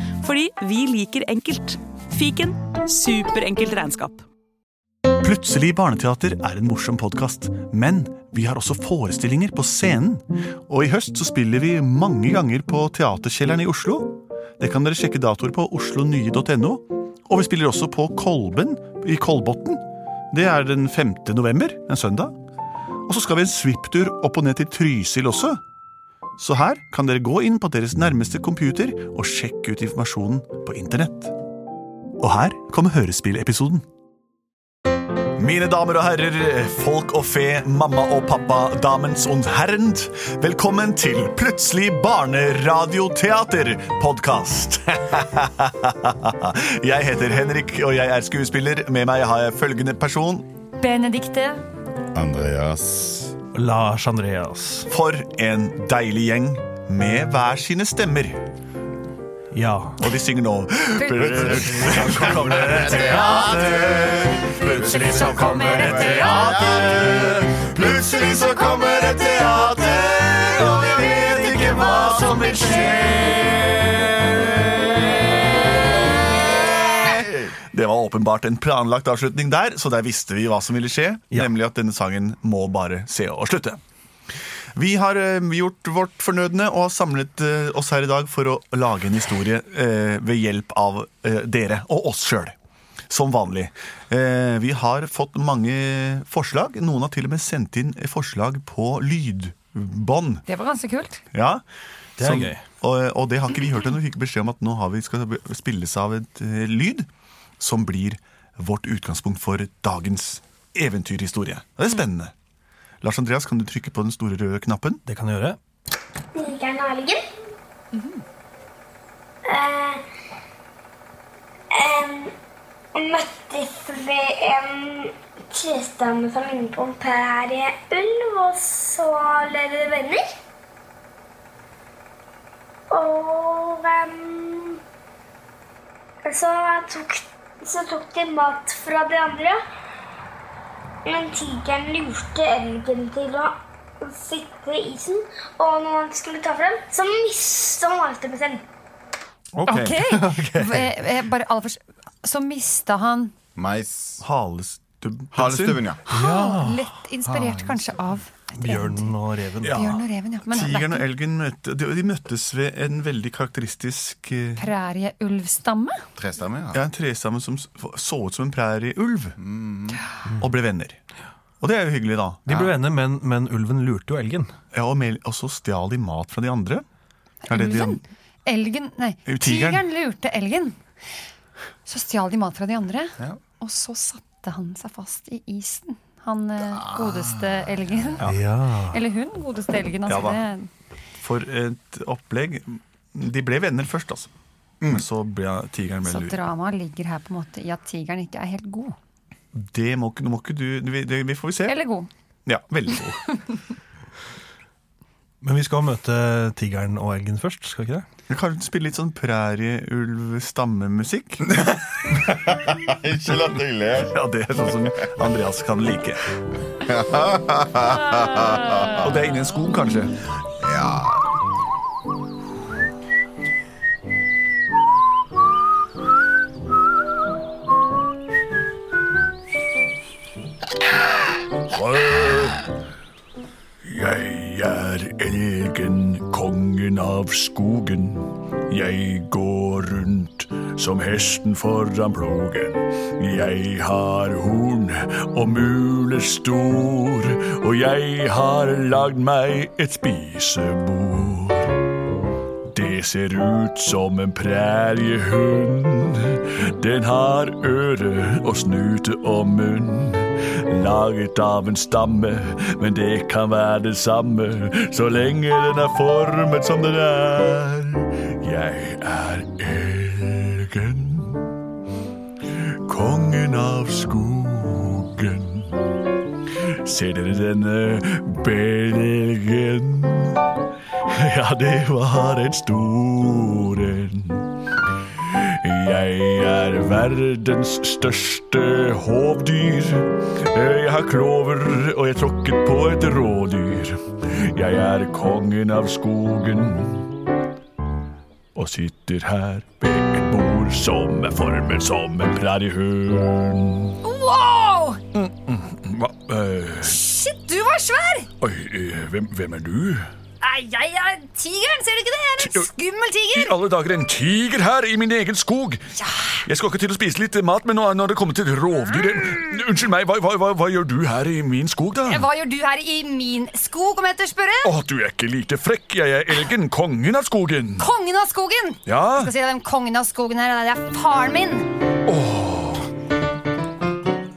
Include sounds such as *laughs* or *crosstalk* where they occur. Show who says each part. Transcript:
Speaker 1: Fordi vi liker enkelt. Fiken superenkelt regnskap.
Speaker 2: Plutselig barneteater er en morsom podkast, men vi har også forestillinger på scenen. Og i høst så spiller vi mange ganger på Teaterkjelleren i Oslo. Det kan dere sjekke datoer på oslonye.no. Og vi spiller også på Kolben i Kolbotn. Det er den 5. november, en søndag. Og så skal vi en svipptur opp og ned til Trysil også. Så her kan dere gå inn på deres nærmeste computer og sjekke ut informasjonen på internett. Og her kommer hørespillepisoden. Mine damer og herrer, folk og fe, mamma og pappa, damens und herrend. Velkommen til Plutselig barneradioteater-podkast. *laughs* jeg heter Henrik, og jeg er skuespiller. Med meg har jeg følgende person.
Speaker 3: Benedikte.
Speaker 4: Andreas.
Speaker 5: Lars Andreas.
Speaker 2: For en deilig gjeng med hver sine stemmer.
Speaker 5: Ja.
Speaker 2: Og de synger nå
Speaker 4: Plutselig så kommer et teater. Plutselig så kommer et teater, og vi vet ikke hva som vil skje.
Speaker 2: Det var åpenbart en planlagt avslutning der, så der visste vi hva som ville skje.
Speaker 5: Ja.
Speaker 2: Nemlig at denne sangen må bare se og slutte. Vi har eh, gjort vårt fornødne og har samlet eh, oss her i dag for å lage en historie eh, ved hjelp av eh, dere og oss sjøl. Som vanlig. Eh, vi har fått mange forslag. Noen har til og med sendt inn forslag på lydbånd.
Speaker 3: Det var ganske kult.
Speaker 2: Ja.
Speaker 5: Det er gøy.
Speaker 2: Og, og det har ikke vi hørt ennå. Vi fikk beskjed om at nå har vi skal det spilles av et eh, lyd som blir vårt utgangspunkt for dagens eventyrhistorie. Og Det er spennende. Lars Andreas, kan du trykke på den store røde knappen?
Speaker 5: Det kan jeg gjøre.
Speaker 6: Liker den algen? Eh, em, møttes ved en trestamme som ligner på en pære ulv, og så ble vi venner. Og em, så, tok, så tok de mat fra de andre. Men tigeren lurte elgen til å sitte i isen, og når han skulle ta frem, så mista han valgtemmen.
Speaker 3: Ok!
Speaker 2: *laughs*
Speaker 3: Jeg- jeg Bare aller først Så mista han
Speaker 4: Mais.
Speaker 2: Halestubben.
Speaker 4: Halestubben, ja.
Speaker 3: Lett inspirert
Speaker 2: Ah.
Speaker 3: kanskje av et eventyr.
Speaker 5: Bjørnen og reven.
Speaker 2: Ja.
Speaker 3: Bjørn og reven, ja. Men det er
Speaker 2: Tigeren og
Speaker 3: ikke
Speaker 2: elgen møtte, de, de møttes ved en veldig karakteristisk eh,
Speaker 3: prærieulvstamme?
Speaker 4: Trestamme,
Speaker 3: *laughs*
Speaker 4: ja.
Speaker 2: ja, en trestamme som s- så ut som en prærieulv, og ble venner. Og det er jo hyggelig, da.
Speaker 5: De ble venner, men, men ulven lurte jo elgen.
Speaker 2: Ja, og, mel- og så stjal de mat fra de andre. Er det de
Speaker 3: Ulven?
Speaker 2: andre-
Speaker 3: Elgen Nei,
Speaker 2: Tigeren.
Speaker 3: tigeren lurte elgen. Så stjal de mat fra de andre,
Speaker 4: Ja.
Speaker 3: og så satte han seg fast i isen. Han eh,
Speaker 2: Ah.
Speaker 3: godeste elgen.
Speaker 5: Ja.
Speaker 3: Eller hun godeste elgen. Altså
Speaker 2: Ja da.
Speaker 3: det,
Speaker 2: For et opplegg. De ble venner først, altså. Men så ble tigeren ble
Speaker 3: så
Speaker 2: lur.
Speaker 3: dramaet ligger her på en måte i at tigeren ikke er helt god.
Speaker 2: Det må, ikke- nå må ikke du det, det, Vi får se.
Speaker 3: Eller god.
Speaker 2: Ja, veldig god.
Speaker 5: Men vi skal møte tigeren og elgen først, skal vi ikke det?
Speaker 2: Vi kan spille litt sånn prærieulv-stammemusikk.
Speaker 4: Ikke la deg le.
Speaker 2: Ja, det er sånn som Andreas kan like. Og det er inni en skog, kanskje. Jeg er elgen, kongen av skogen. Jeg går rundt som hesten foran plogen. Jeg har horn og muler stor, og jeg har lagd meg et spisebord. Det ser ut som en præriehund. Den har øre og snute og munn. Laget av en stamme, men det kan være det samme så lenge den er formet som den er. Jeg er elgen, kongen av skogen. Ser dere denne belgen? *laughs* Ja, det var en stor en. Jeg Jeg er verdens største hovdyr. Jeg har klover, og jeg tråkket på et rådyr. Jeg er kongen av skogen og sitter her ved et bord som er formet som en prærihund.
Speaker 3: Wow!
Speaker 2: mm, Hva eh,
Speaker 3: Shit, du var svær!
Speaker 2: Oi, eh, hvem, hvem er du?
Speaker 3: Nei, jeg er tigeren, ser du ikke det? Jeg er en skummel
Speaker 2: I
Speaker 3: tiger.
Speaker 2: alle dager, en tiger her i min egen skog. Jeg skal ikke til å spise litt mat, men nå er- nå er det kommet til rovdyr
Speaker 3: Mm.
Speaker 2: Unnskyld meg, hva, hva, hva, hva gjør du her i min skog, da?
Speaker 3: Hva gjør du her i min skog, om jeg tør spørre?
Speaker 2: Å, du er ikke lite frekk. Jeg er elgen, kongen av skogen.
Speaker 3: Kongen av skogen!
Speaker 2: Ja?
Speaker 3: Jeg skal si deg hvem kongen av skogen er. Det er faren min.